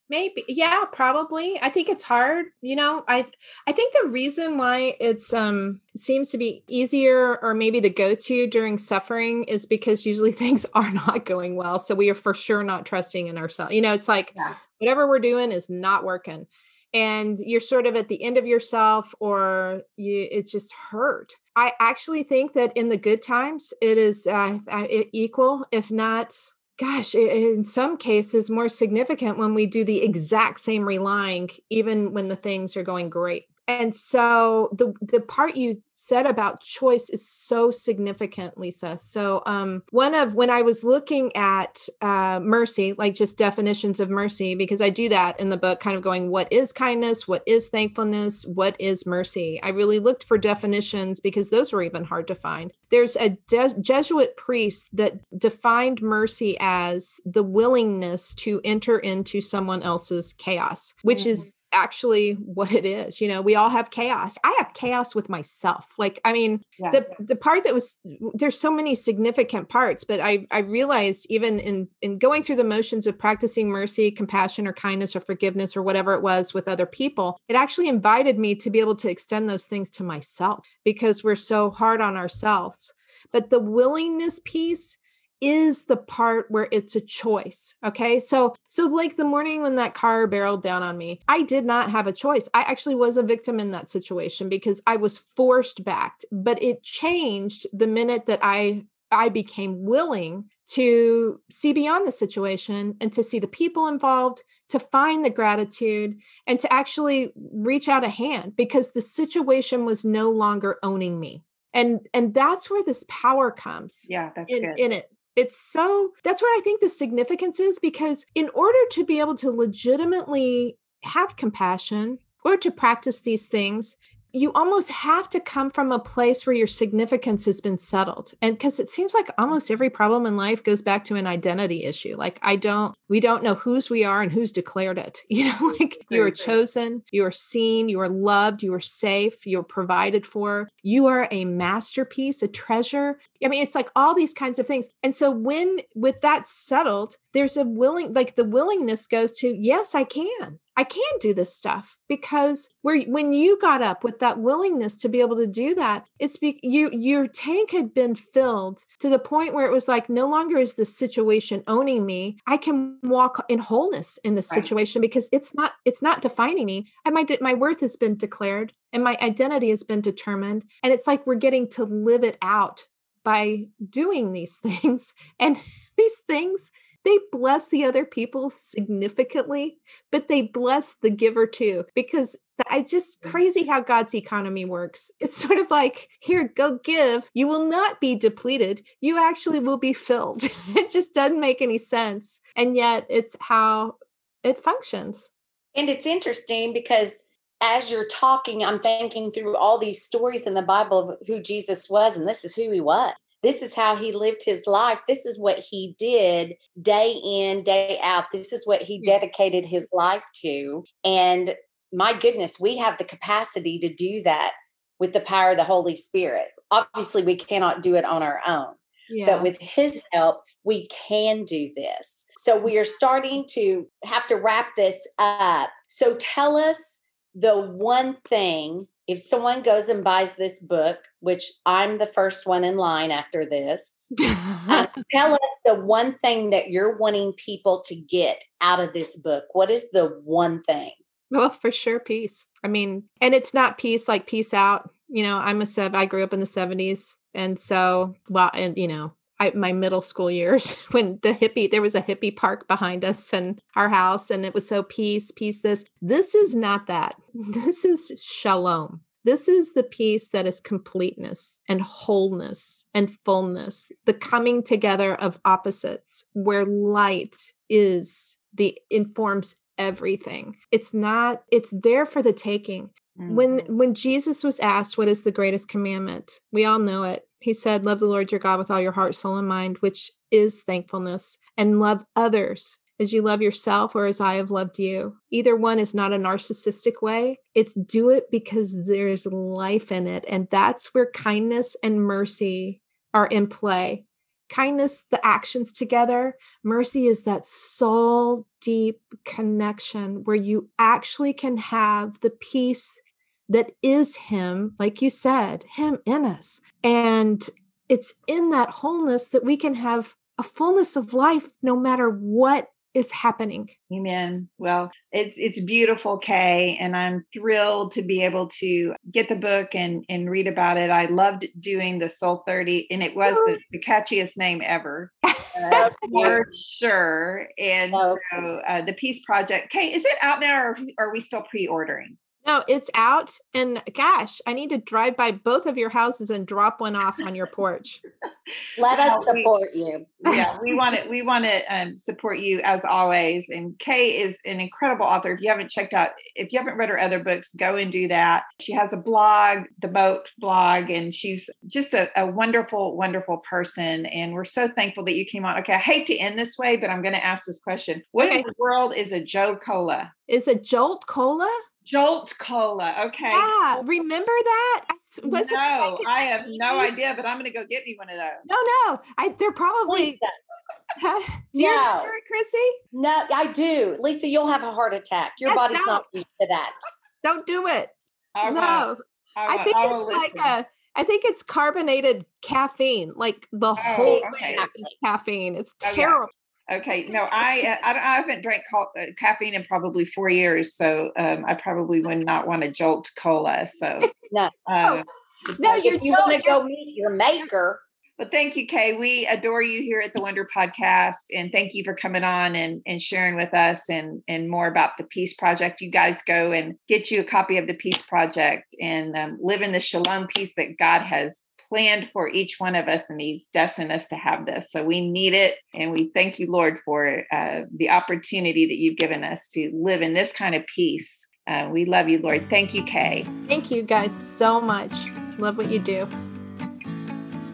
maybe yeah probably i think it's hard you know i i think the reason why it's um it seems to be easier or maybe the go-to during suffering is because usually things are not going well so we are for sure not trusting in ourselves you know it's like yeah. whatever we're doing is not working and you're sort of at the end of yourself or you it's just hurt i actually think that in the good times it is uh, equal if not gosh, in some cases, more significant when we do the exact same relying, even when the things are going great. And so the the part you said about choice is so significant lisa. So um one of when i was looking at uh mercy like just definitions of mercy because i do that in the book kind of going what is kindness? What is thankfulness? What is mercy? I really looked for definitions because those were even hard to find. There's a De- jesuit priest that defined mercy as the willingness to enter into someone else's chaos which mm-hmm. is actually what it is you know we all have chaos i have chaos with myself like i mean yeah. the the part that was there's so many significant parts but i i realized even in in going through the motions of practicing mercy compassion or kindness or forgiveness or whatever it was with other people it actually invited me to be able to extend those things to myself because we're so hard on ourselves but the willingness piece is the part where it's a choice okay? So so like the morning when that car barreled down on me i did not have a choice. I actually was a victim in that situation because i was forced back but it changed the minute that i i became willing to see beyond the situation and to see the people involved to find the gratitude and to actually reach out a hand because the situation was no longer owning me. And and that's where this power comes yeah that's in, good. in it it's so that's where I think the significance is because in order to be able to legitimately have compassion or to practice these things, you almost have to come from a place where your significance has been settled. And because it seems like almost every problem in life goes back to an identity issue. Like, I don't, we don't know whose we are and who's declared it. You know, like you are chosen, you are seen, you are loved, you are safe, you're provided for, you are a masterpiece, a treasure. I mean, it's like all these kinds of things. And so, when with that settled, there's a willing, like the willingness goes to, yes, I can. I can do this stuff because where when you got up with that willingness to be able to do that, it's be, you your tank had been filled to the point where it was like no longer is the situation owning me. I can walk in wholeness in this right. situation because it's not it's not defining me. And my my worth has been declared and my identity has been determined, and it's like we're getting to live it out by doing these things and these things they bless the other people significantly, but they bless the giver too, because it's just crazy how God's economy works. It's sort of like, here, go give. You will not be depleted. You actually will be filled. it just doesn't make any sense. And yet, it's how it functions. And it's interesting because as you're talking, I'm thinking through all these stories in the Bible of who Jesus was, and this is who he was. This is how he lived his life. This is what he did day in, day out. This is what he dedicated his life to. And my goodness, we have the capacity to do that with the power of the Holy Spirit. Obviously, we cannot do it on our own. Yeah. But with his help, we can do this. So we are starting to have to wrap this up. So tell us the one thing if someone goes and buys this book, which I'm the first one in line after this, uh, tell us the one thing that you're wanting people to get out of this book. What is the one thing? Well, for sure, peace. I mean, and it's not peace like peace out. You know, I'm a sub. I grew up in the '70s, and so well, and you know, I, my middle school years when the hippie there was a hippie park behind us and our house and it was so peace peace this. This is not that. This is shalom. This is the peace that is completeness and wholeness and fullness the coming together of opposites where light is the informs everything. It's not it's there for the taking when mm-hmm. when jesus was asked what is the greatest commandment we all know it he said, Love the Lord your God with all your heart, soul, and mind, which is thankfulness, and love others as you love yourself or as I have loved you. Either one is not a narcissistic way. It's do it because there's life in it. And that's where kindness and mercy are in play. Kindness, the actions together. Mercy is that soul deep connection where you actually can have the peace that is Him, like you said, Him in us. And it's in that wholeness that we can have a fullness of life no matter what is happening. Amen. Well, it's it's beautiful, Kay, and I'm thrilled to be able to get the book and and read about it. I loved doing the Soul 30, and it was the, the catchiest name ever. Uh, for sure. And so uh, the Peace Project. Kay, is it out now or are we still pre-ordering? No, it's out. And gosh, I need to drive by both of your houses and drop one off on your porch. Let us support we, you. yeah, we want to we want to um, support you as always. And Kay is an incredible author. If you haven't checked out, if you haven't read her other books, go and do that. She has a blog, the Moat blog, and she's just a, a wonderful, wonderful person. And we're so thankful that you came on. Okay, I hate to end this way, but I'm going to ask this question: What okay. in the world is a Joe Cola? Is a Jolt Cola? Jolt Cola. Okay. Yeah. Remember that? Was no, I have no idea, but I'm going to go get me one of those. No, no. I they're probably. do you no. remember it, Chrissy? No, I do. Lisa, you'll have a heart attack. Your That's body's not used to that. Don't do it. I no. I, I think I it's like a. I think it's carbonated caffeine, like the oh, whole okay. caffeine. It's oh, terrible. Okay, no, I uh, I, I haven't drank co- uh, caffeine in probably four years, so um, I probably would not want to jolt cola. So no, uh, no, you, you want to go meet your maker. But thank you, Kay. We adore you here at the Wonder Podcast, and thank you for coming on and, and sharing with us and and more about the Peace Project. You guys go and get you a copy of the Peace Project and um, live in the shalom peace that God has planned for each one of us and he's destined us to have this. So we need it and we thank you lord for uh, the opportunity that you've given us to live in this kind of peace. Uh, we love you lord. Thank you kay. Thank you guys so much. Love what you do.